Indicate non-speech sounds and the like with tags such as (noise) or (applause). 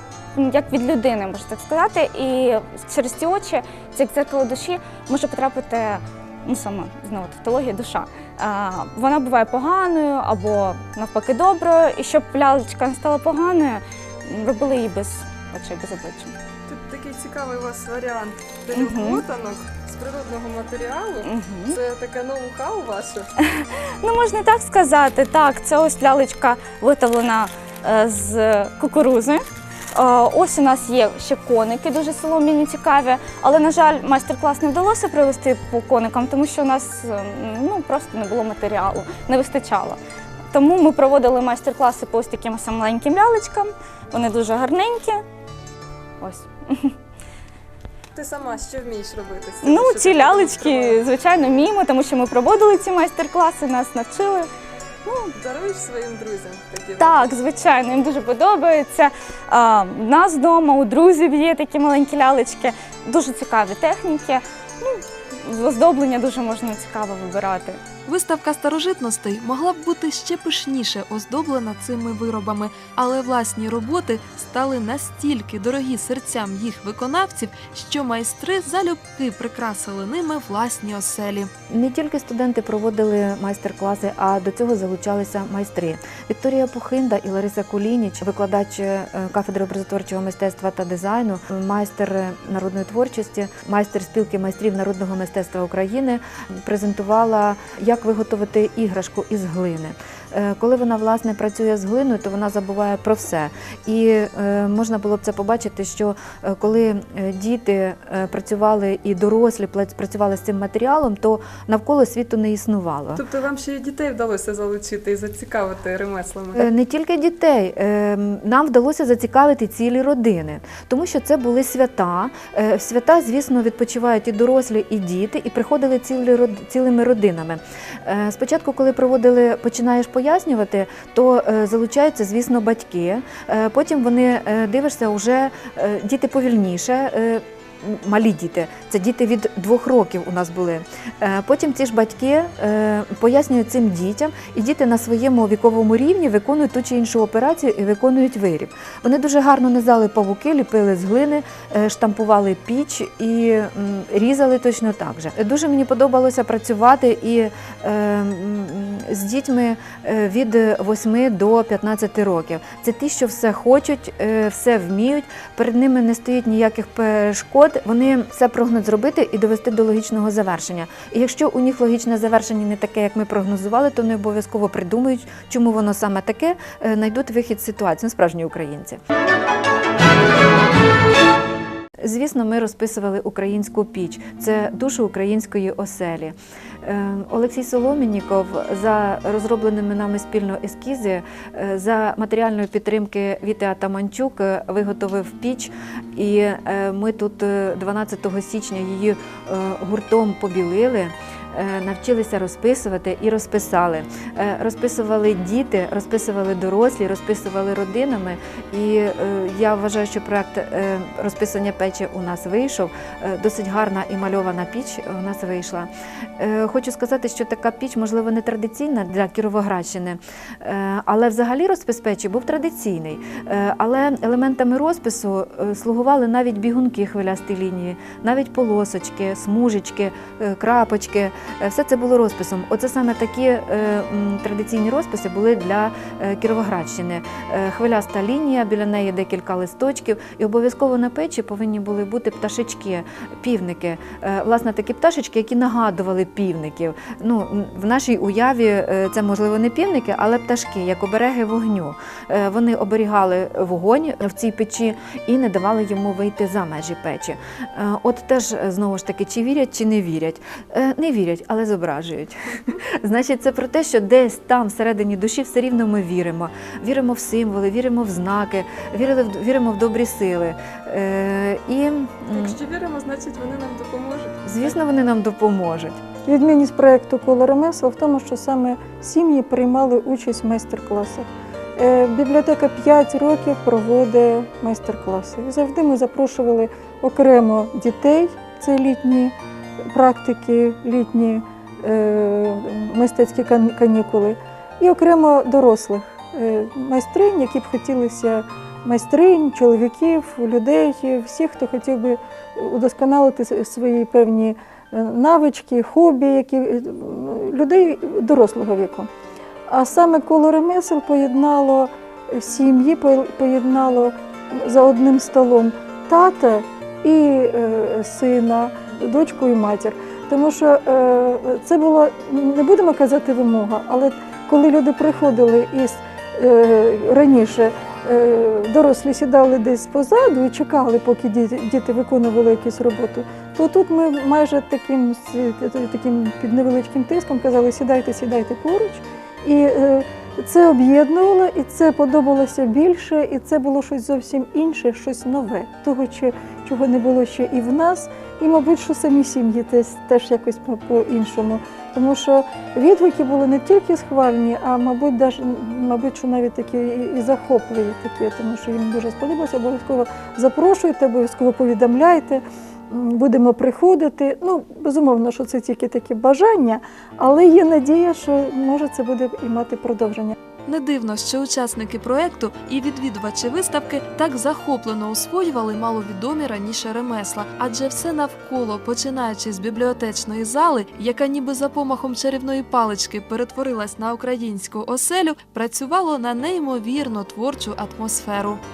як від людини, можна так сказати, і через ці очі, це як дзеркало душі, може потрапити ну саме знову тавтологія душа. Вона буває поганою або навпаки доброю, і щоб лялечка не стала поганою, робили її без очей, без обличчя. Такий цікавий у вас варіант Мгм. з природного матеріалу. Це таке ноу-хау ваше. (laughs) Ну, можна так сказати. Так, це ось лялечка виготовлена е, з кукурузи. Е, Ось у нас є ще коники, дуже солом'яні, цікаві. Але, на жаль, майстер-клас не вдалося провести по коникам, тому що у нас е, ну, просто не було матеріалу, не вистачало. Тому ми проводили майстер-класи по ось таким ось маленьким лялечкам. Вони дуже гарненькі. Ось. Ти сама що вмієш робити? з Ну, ці лялечки, звичайно, вміємо, тому що ми проводили ці майстер-класи, нас навчили. Даруєш своїм друзям такі Так, звичайно, їм дуже подобається. А, в нас вдома, у друзів є такі маленькі лялечки, дуже цікаві техніки. Ну, оздоблення дуже можна цікаво вибирати. Виставка старожитностей могла б бути ще пишніше оздоблена цими виробами, але власні роботи стали настільки дорогі серцям їх виконавців, що майстри залюбки прикрасили ними власні оселі. Не тільки студенти проводили майстер-класи, а до цього залучалися майстри. Вікторія Пухинда і Лариса Кулініч, викладач е, кафедри образотворчого мистецтва та дизайну, майстер народної творчості, майстер спілки майстрів народного мистецтва України, презентувала, як виготовити іграшку із глини. Е, Коли вона власне працює з глиною, то вона забуває про все. І е, можна було б це побачити, що е, коли діти працювали і дорослі працювали з цим матеріалом, то навколо світу не існувало. Тобто вам ще й дітей вдалося залучити і зацікавити ремеслами? Не тільки дітей, нам вдалося зацікавити цілі родини, тому що це були свята. В Свята, звісно, відпочивають і дорослі, і діти, і приходили цілі цілими родинами. Спочатку, коли проводили, починаєш пояснювати, то е, залучаються, звісно, батьки. Е, Потім вони е, дивишся, вже діти повільніше. Малі діти, це діти від двох років у нас були. Е, Потім ці ж батьки е, пояснюють цим дітям, і діти на своєму віковому рівні виконують ту чи іншу операцію і виконують виріб. Вони дуже гарно низали павуки, ліпили з глини, е, штампували піч і різали точно так же. Дуже мені подобалося працювати і з дітьми від 8 до 15 років. Це ті, що все хочуть, все вміють, перед ними не стоїть ніяких перешкод. Вони все прагнуть зробити і довести до логічного завершення. І якщо у них логічне завершення не таке, як ми прогнозували, то вони обов'язково придумають, чому воно саме таке, е, знайдуть вихід з ситуації. Ну, справжні українці. Звісно, ми розписували українську піч. Це душу української оселі. Е, Олексій Соломініков за розробленими нами спільно ескізи, е, за матеріальної підтримки Віти Атаманчук е, виготовив піч, і ми тут е, 12 січня її гуртом побілили. Е, Навчилися розписувати і розписали. Е, Розписували діти, розписували дорослі, розписували родинами. І е, я вважаю, що проект розписання печі у нас вийшов. Досить гарна і мальована піч у нас вийшла. Хочу сказати, що така піч, можливо, не традиційна для Кіровоградщини, але взагалі розпис печі був традиційний. Але елементами розпису слугували навіть бігунки хвилясті лінії, навіть полосочки, смужечки, крапочки. Е, Все це було розписом. Оце саме такі е, традиційні розписи були для е, Кіровоградщини. Хвиляста лінія, біля неї декілька листочків, і обов'язково на печі повинні були бути пташечки, півники. Власне, такі пташечки, які нагадували півників. Ну, в нашій уяві це можливо не півники, але пташки, як обереги вогню. Вони оберігали вогонь в цій печі і не давали йому вийти за межі печі. От теж знову ж таки, чи вірять, чи не вірять. Не вірять, але зображують. (laughs) Значить, це про те, що десь там, всередині душі, все рівно ми віримо. Віримо в символи, віримо в знаки, вірили в- віримо в добрі сили. Е, І, Якщо віримо, значить вони нам допоможуть. звісно, вони нам допоможуть. Відмінність проєкту коло ремесла в тому, що саме сім'ї приймали участь в майстер-класах. Е, Бібліотека 5 років проводить майстер-класи. І завжди ми запрошували окремо дітей, це літні практики, літні е, мистецькі кан- канікули, і окремо дорослих е, майстринь, які б хотілося майстринь, чоловіків, людей, всіх, хто хотів би удосконалити свої певні е, навички, хобі, які людей дорослого віку. А саме коло ремесел поєднало сім'ї, по- поєднало за одним столом тата і сина, дочку і матір. Тому що е, це було, не будемо казати вимога, але коли люди приходили із е, раніше е, дорослі сідали десь позаду і чекали, поки діти, виконували якусь роботу, то тут ми майже таким, таким під невеличким тиском казали, сідайте, сідайте поруч. І це об'єднувало, і це подобалося більше, і це було щось зовсім інше, щось нове, того, чого не було ще і в нас, і, мабуть, що самі сім'ї теж, якось по- по-іншому. Тому що відгуки були не тільки схвальні, а мабуть, мабуть, що навіть такі і захопливі такі, тому що їм дуже сподобалося. Обов'язково запрошуйте, обов'язково повідомляйте. Будемо приходити. Ну, безумовно, що це тільки такі бажання, але є надія, що може це буде і мати продовження. Не дивно, що учасники проекту і відвідувачі виставки так захоплено освоювали маловідомі раніше ремесла, адже все навколо, починаючи з бібліотечної зали, яка ніби за помахом чарівної палички перетворилась на українську оселю, працювало на неймовірно творчу атмосферу.